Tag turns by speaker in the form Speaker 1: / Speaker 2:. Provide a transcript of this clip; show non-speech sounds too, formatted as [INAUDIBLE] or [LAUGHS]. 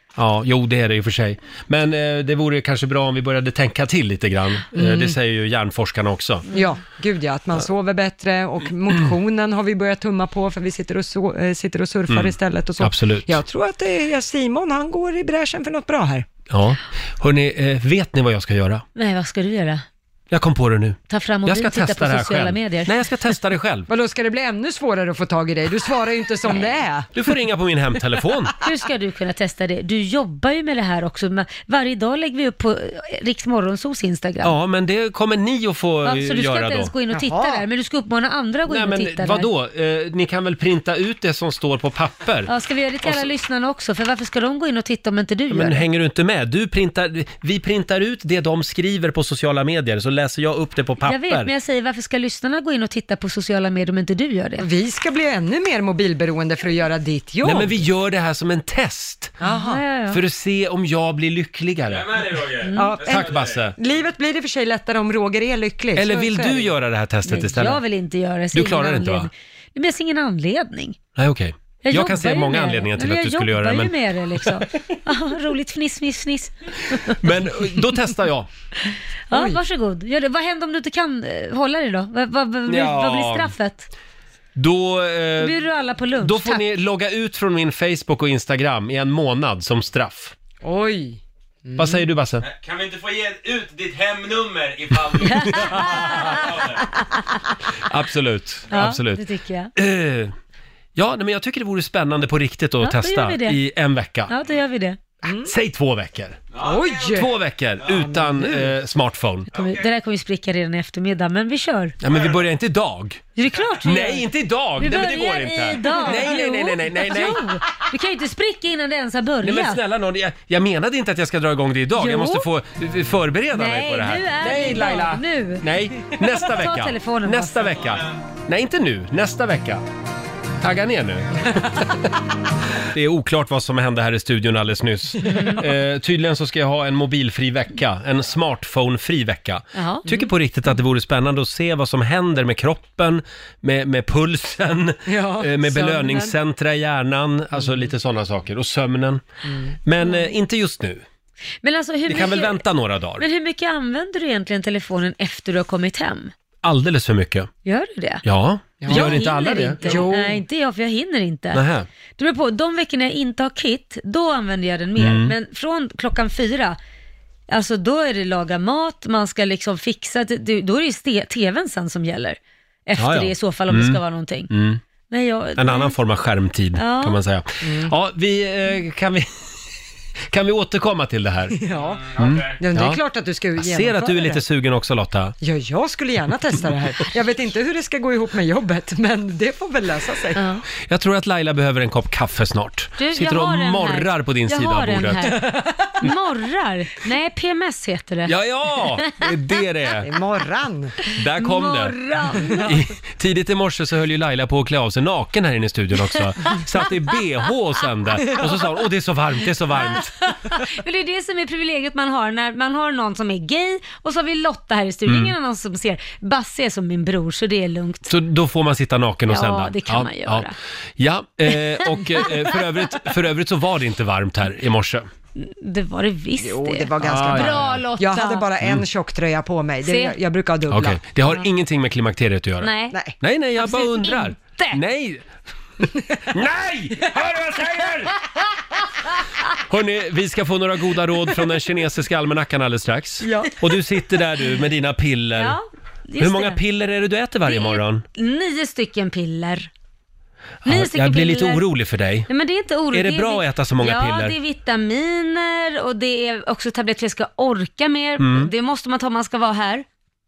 Speaker 1: Ja, jo det är det i och för sig. Men eh, det vore kanske bra om vi började tänka till lite grann. Eh,
Speaker 2: Mm.
Speaker 1: det säger ju hjärnforskarna också.
Speaker 2: Ja, gud ja, att man sover bättre och motionen har vi börjat tumma på för vi sitter och, so- eh, sitter och surfar
Speaker 1: Mm.
Speaker 2: istället och så.
Speaker 1: Absolut.
Speaker 2: Jag tror att det är Simon, han går i bräschen för något bra här.
Speaker 1: Ja. Hörni, eh, vet ni vad jag ska göra?
Speaker 3: Nej, vad ska du göra?
Speaker 1: Jag kom på det nu.
Speaker 3: Ta fram
Speaker 1: Jag
Speaker 3: mobilen
Speaker 1: ska
Speaker 3: och titta
Speaker 1: testa
Speaker 3: på
Speaker 1: det här
Speaker 3: sociala
Speaker 1: själv.
Speaker 3: medier.
Speaker 1: Nej, jag ska testa det själv.
Speaker 2: Vadå, ska det bli ännu svårare att få tag i dig? Du svarar ju inte som det är.
Speaker 1: Du får ringa på min
Speaker 3: [LAUGHS]
Speaker 1: hemtelefon.
Speaker 3: Hur ska du kunna testa det? Du jobbar ju med det här också. men Varje dag lägger vi upp på Riksmorgonsos Instagram.
Speaker 1: Ja, men det kommer ni att få
Speaker 3: Ja,
Speaker 1: eh,
Speaker 3: så du ska
Speaker 1: göra
Speaker 3: inte ens
Speaker 1: då.
Speaker 3: gå in och titta där, men du ska uppmana andra att gå
Speaker 1: Nej,
Speaker 3: in och
Speaker 1: men
Speaker 3: titta där.
Speaker 1: vadå? Eh, ni kan väl printa ut det som står på papper?
Speaker 3: Ja, ska vi göra det till
Speaker 1: Och
Speaker 3: alla
Speaker 1: så-
Speaker 3: lyssnarna också? För varför ska de gå in och titta om inte du gör
Speaker 1: Men
Speaker 3: det?
Speaker 1: hänger du inte med? Du printar, vi printar ut det de skriver på sociala medier, så läser jag upp det på papper.
Speaker 3: Jag vet, men jag säger varför ska lyssnarna gå in och titta på sociala medier om inte du gör det?
Speaker 2: Vi ska bli ännu mer mobilberoende för att göra ditt jobb.
Speaker 1: Nej, men vi gör det här som en test.
Speaker 2: Aha. Ja, ja, ja.
Speaker 1: För att se om jag blir lyckligare.
Speaker 2: Mm. Ja,
Speaker 1: Tack
Speaker 2: en-
Speaker 1: Basse.
Speaker 2: Livet blir i och för sig lättare om Roger är lycklig.
Speaker 1: Eller
Speaker 2: Så-
Speaker 1: vill
Speaker 2: så är det
Speaker 1: du
Speaker 2: ju.
Speaker 1: göra det här testet
Speaker 3: Nej,
Speaker 1: istället?
Speaker 3: jag vill inte göra det. Jag ser
Speaker 1: Du
Speaker 3: ingen
Speaker 1: klarar inte, va?
Speaker 3: anledning. Nej, men jag ser ingen anledning.
Speaker 1: Nej, okej. Jag,
Speaker 3: jobbar
Speaker 1: kan se
Speaker 3: ju
Speaker 1: många
Speaker 3: med
Speaker 1: anledningar
Speaker 3: det.
Speaker 1: till
Speaker 3: Nej,
Speaker 1: att du skulle göra det,
Speaker 3: Jag
Speaker 1: men,
Speaker 3: jobbar ju med det
Speaker 1: [LAUGHS]
Speaker 3: liksom. Ah, Roligt fniss, fniss, fniss.
Speaker 1: men eh, då testar jag.
Speaker 3: Ja, varsågod. Gör det. Vad händer om du inte kan eh, hålla dig då? Vad, vad, vad,
Speaker 1: Ja.
Speaker 3: vad blir straffet?
Speaker 1: Då,
Speaker 3: Då
Speaker 1: eh,
Speaker 3: bjuder du alla på lunch.
Speaker 1: då får
Speaker 3: Tack.
Speaker 1: ni logga ut från min Facebook och Instagram i en månad som straff.
Speaker 2: Oj!
Speaker 3: Mm.
Speaker 1: Vad säger du
Speaker 3: [LAUGHS]
Speaker 1: Basse?
Speaker 4: Kan vi inte få ge ut ditt hemnummer ifall du...
Speaker 1: Absolut,
Speaker 3: Ja,
Speaker 1: absolut.
Speaker 3: det tycker jag.
Speaker 1: Eh, Ja, nej, men jag tycker det vore spännande på riktigt att
Speaker 3: Ja, då gör
Speaker 1: testa
Speaker 3: vi det.
Speaker 1: i en vecka.
Speaker 3: Ja, då gör vi det.
Speaker 1: Säg två veckor.
Speaker 2: Oj!
Speaker 1: Två veckor utan eh, smartphone.
Speaker 3: Kommer, Det där kommer ju spricka redan i eftermiddag, men vi kör.
Speaker 1: Ja, men vi börjar inte idag.
Speaker 3: Det är klart vi gör.
Speaker 1: Nej, inte idag!
Speaker 3: Vi
Speaker 1: Nej, men
Speaker 3: börjar
Speaker 1: det går inte.
Speaker 3: idag.
Speaker 1: Nej, nej, nej, nej, nej, nej, nej.
Speaker 3: Jo, du kan ju inte spricka innan det ens har börjat.
Speaker 1: Nej men snälla någon, jag, jag menade inte att jag ska dra igång det idag.
Speaker 3: Jo.
Speaker 1: Jag måste få eh, förbereda mig
Speaker 3: Nej,
Speaker 1: på det här.
Speaker 3: nu är det
Speaker 1: Nej,
Speaker 3: idag.
Speaker 1: Laila.
Speaker 3: Nu.
Speaker 1: Nej, nästa
Speaker 3: [LAUGHS] Ta
Speaker 1: vecka.
Speaker 3: telefonen,
Speaker 1: nästa vecka. Nej, inte nu. Nästa vecka. Tagga
Speaker 3: [LAUGHS]
Speaker 1: ner nu. Det är oklart vad som hände här i studion alldeles
Speaker 3: [LAUGHS]
Speaker 1: nyss. Eh, tydligen så ska jag ha en mobilfri vecka, en smartphone-fri vecka.
Speaker 3: Jaha.
Speaker 1: Tycker på riktigt att det vore spännande att se vad som händer med kroppen, med, med
Speaker 3: [LAUGHS]
Speaker 1: pulsen,
Speaker 2: Ja,
Speaker 1: eh, med
Speaker 2: sömnen.
Speaker 1: belöningscentra i hjärnan, alltså
Speaker 3: Mm.
Speaker 1: lite sådana saker. Och sömnen. Men eh, inte just nu.
Speaker 3: Men alltså, hur
Speaker 1: Vi kan väl vänta några dagar.
Speaker 3: Men hur mycket använder du egentligen telefonen efter du har kommit hem?
Speaker 1: Alldeles för mycket.
Speaker 3: Gör du det?
Speaker 1: Ja, gör inte
Speaker 3: hinner
Speaker 1: alla det?
Speaker 3: Inte. Nej, inte jag, för jag hinner inte.
Speaker 1: Nähä.
Speaker 3: Det beror på, de veckorna jag inte har kit, då använder jag den mer.
Speaker 1: Mm.
Speaker 3: Men från klockan fyra, alltså då är det laga mat, man ska liksom fixa, det- det- då är det ju ste- tvn sen som gäller. Efter
Speaker 1: Ja, ja.
Speaker 3: det i så fall, om det
Speaker 1: Mm.
Speaker 3: ska vara någonting.
Speaker 1: Mm.
Speaker 3: Nej, jag,
Speaker 1: En annan form av skärmtid
Speaker 3: Ja. Mm.
Speaker 1: kan man säga. Ja, vi, eh, kan, vi, [LAUGHS] kan vi återkomma till det
Speaker 3: [LAUGHS]
Speaker 1: här?
Speaker 2: Ja.
Speaker 1: Mm.
Speaker 2: Ja, men det är
Speaker 1: Ja.
Speaker 2: klart att du ska
Speaker 1: Jag ser att du är lite sugen också Lotta.
Speaker 2: Ja, jag skulle gärna testa det här. Jag vet inte hur det ska gå ihop med jobbet, men det får väl lösa sig.
Speaker 1: Jag tror att Laila behöver en kopp kaffe snart.
Speaker 3: Du, jag
Speaker 1: Sitter och
Speaker 3: har en här.
Speaker 1: morrar på din
Speaker 3: jag
Speaker 1: sida
Speaker 3: har
Speaker 1: av
Speaker 3: den
Speaker 1: bordet.
Speaker 3: Här. Morrar? Nej, PMS heter det.
Speaker 1: Ja, ja, det är det
Speaker 3: [LAUGHS]
Speaker 1: det är.
Speaker 2: Morran.
Speaker 1: Där kom det. I, tidigt i morse så höll ju Laila på att klä av sig naken här inne i studion också. Satt i bh och sände. Och så sa hon, åh det är så varmt, det är så varmt.
Speaker 3: Men [LAUGHS] det är det som är privilegiet man har när man har någon som är gay och så har vi Lotta här i studion.
Speaker 1: Mm.
Speaker 3: Ingen annan som ser. Basse är som min bror så det är lugnt.
Speaker 1: Så då får man sitta naken och
Speaker 3: Ja,
Speaker 1: sända?
Speaker 3: det kan man göra.
Speaker 1: Ja, ja. Eh, och eh, för, övrigt, för övrigt så var det inte varmt här i morse.
Speaker 3: Det var det visst
Speaker 2: Jo, det var ganska
Speaker 1: Ah, ja,
Speaker 2: bra.
Speaker 1: ja.
Speaker 3: Lotta.
Speaker 2: Jag hade bara
Speaker 1: Mm.
Speaker 2: en tjocktröja på mig. Det,
Speaker 3: Se.
Speaker 2: jag, jag brukar ha dubbla.
Speaker 1: Okej, det har ingenting med klimakteriet att göra?
Speaker 3: Nej.
Speaker 1: Nej, nej, jag bara undrar.
Speaker 3: inte. [LAUGHS]
Speaker 1: Nej! nej! Hör du vad jag säger? Hörni, vi ska få några goda råd från den kinesiska almanackan alldeles strax.
Speaker 3: Ja.
Speaker 1: Och du sitter där du med dina piller.
Speaker 3: Ja, just
Speaker 1: Hur många
Speaker 3: det.
Speaker 1: piller är det du äter varje morgon?
Speaker 3: Nio stycken piller. Nio
Speaker 1: Ja,
Speaker 3: stycken
Speaker 1: jag blir lite
Speaker 3: piller.
Speaker 1: orolig för dig.
Speaker 3: Nej, men det är inte oroligt.
Speaker 1: Är det
Speaker 3: är
Speaker 1: bra
Speaker 3: vi-
Speaker 1: att äta så många
Speaker 3: ja,
Speaker 1: piller?
Speaker 3: Ja, det är vitaminer och det är också tabletter för att jag ska orka mer.
Speaker 1: Mm.
Speaker 3: Det måste man ta om man ska vara här.